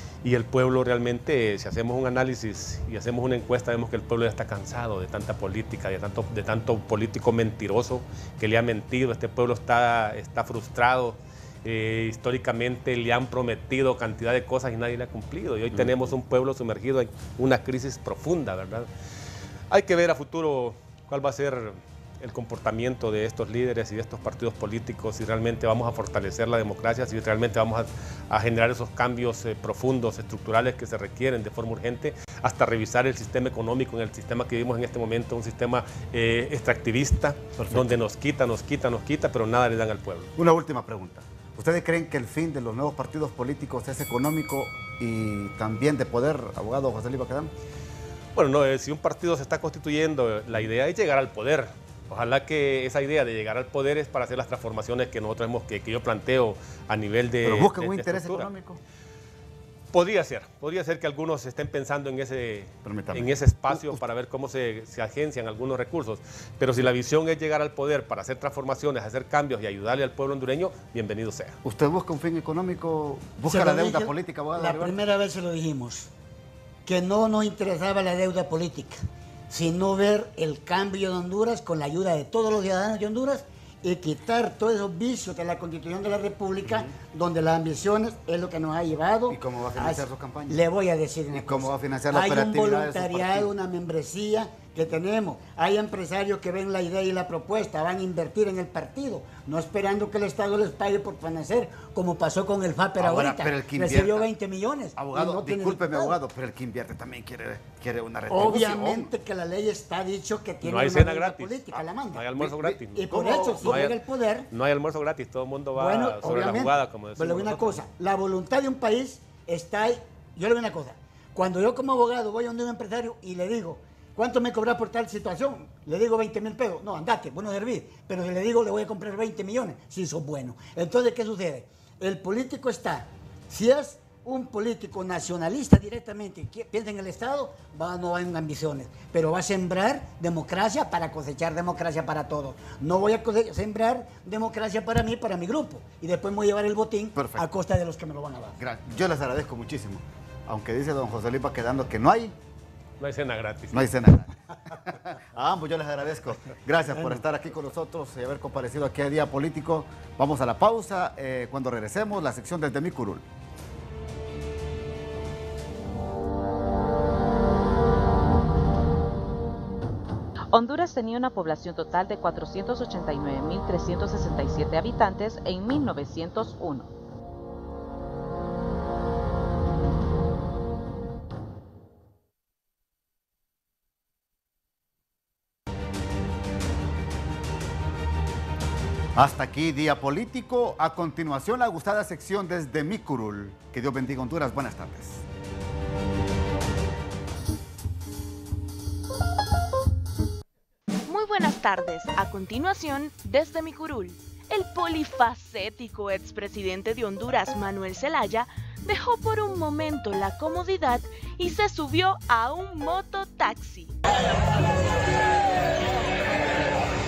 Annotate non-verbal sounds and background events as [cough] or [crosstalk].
y el pueblo realmente, si hacemos un análisis y hacemos una encuesta, vemos que el pueblo ya está cansado de tanta política, de tanto, de tanto político mentiroso que le ha mentido. Este pueblo está, está frustrado. Eh, históricamente le han prometido cantidad de cosas y nadie le ha cumplido. Y hoy tenemos un pueblo sumergido en una crisis profunda, ¿verdad? Hay que ver a futuro cuál va a ser el comportamiento de estos líderes y de estos partidos políticos, si realmente vamos a fortalecer la democracia, si realmente vamos a, generar esos cambios eh, profundos, estructurales que se requieren de forma urgente, hasta revisar el sistema económico en el sistema que vivimos en este momento, un sistema eh, extractivista, donde nos quita, nos quita, nos quita, pero nada le dan al pueblo. Una última pregunta. ¿Ustedes creen que el fin de los nuevos partidos políticos es económico y también de poder, abogado José Luis Baquedán? Bueno, no, eh, si un partido se está constituyendo, la idea es llegar al poder. Ojalá que esa idea de llegar al poder es para hacer las transformaciones que nosotros hemos, que, yo planteo a nivel de. Pero buscan un interés económico. Podría ser, podría ser que algunos estén pensando en ese, en ese espacio para ver cómo se, se, agencian algunos recursos. Pero si la visión es llegar al poder para hacer transformaciones, hacer cambios y ayudarle al pueblo hondureño, bienvenido sea. ¿Usted busca un fin económico? ¿Busca la deuda política? La primera vez se lo dijimos, que no nos interesaba la deuda política sino ver el cambio de Honduras con la ayuda de todos los ciudadanos de Honduras y quitar todos esos vicios de la Constitución de la República, donde las ambiciones es lo que nos ha llevado. ¿Y cómo va a financiar sus campañas? Le voy a decir ¿Y cómo va a financiar la Hay un voluntariado, una membresía que tenemos. Hay empresarios que ven la idea y la propuesta, van a invertir en el partido, no esperando que el Estado les pague por permanecer, como pasó con el FAPER ahorita. Pero el que Recibió 20 millones. Abogado, discúlpeme, abogado, pero el que invierte también quiere, quiere una retribución. Obviamente que la ley está dicho que tiene no hay cena gratis. política, la manda. No hay almuerzo gratis. Y, por eso, si llega el poder... No hay almuerzo gratis, todo el mundo va sobre la jugada, como decimos Pero una cosa, la voluntad de un país está ahí. Yo le digo una cosa, cuando yo como abogado voy a un empresario y le digo, ¿Cuánto me cobra por tal situación? Le digo 20 mil pesos. No, andate, bueno servir. Pero si le digo, le voy a comprar 20 millones, si son buenos. Entonces, ¿qué sucede? El político está, si es un político nacionalista directamente, que piensa en el Estado, va, no va en ambiciones, pero va a sembrar democracia para cosechar democracia para todos. No voy a sembrar democracia para mí, para mi grupo, y después voy a llevar el botín a costa de los que me lo van a dar. Yo les agradezco muchísimo, aunque dice don José Luis quedando que no hay no hay cena gratis. No hay cena gratis. A [laughs] ambos yo les agradezco. Gracias por estar aquí con nosotros y haber comparecido aquí a Día Político. Vamos a la pausa. Eh, cuando regresemos, la sección desde mi curul. Honduras tenía una población total de 489.367 habitantes en 1901. Hasta aquí Día Político. A continuación la gustada sección desde Micurul. Que Dios bendiga Honduras. Buenas tardes. Muy buenas tardes. A continuación, desde Micurul. El polifacético expresidente de Honduras, Manuel Zelaya, dejó por un momento la comodidad y se subió a un mototaxi.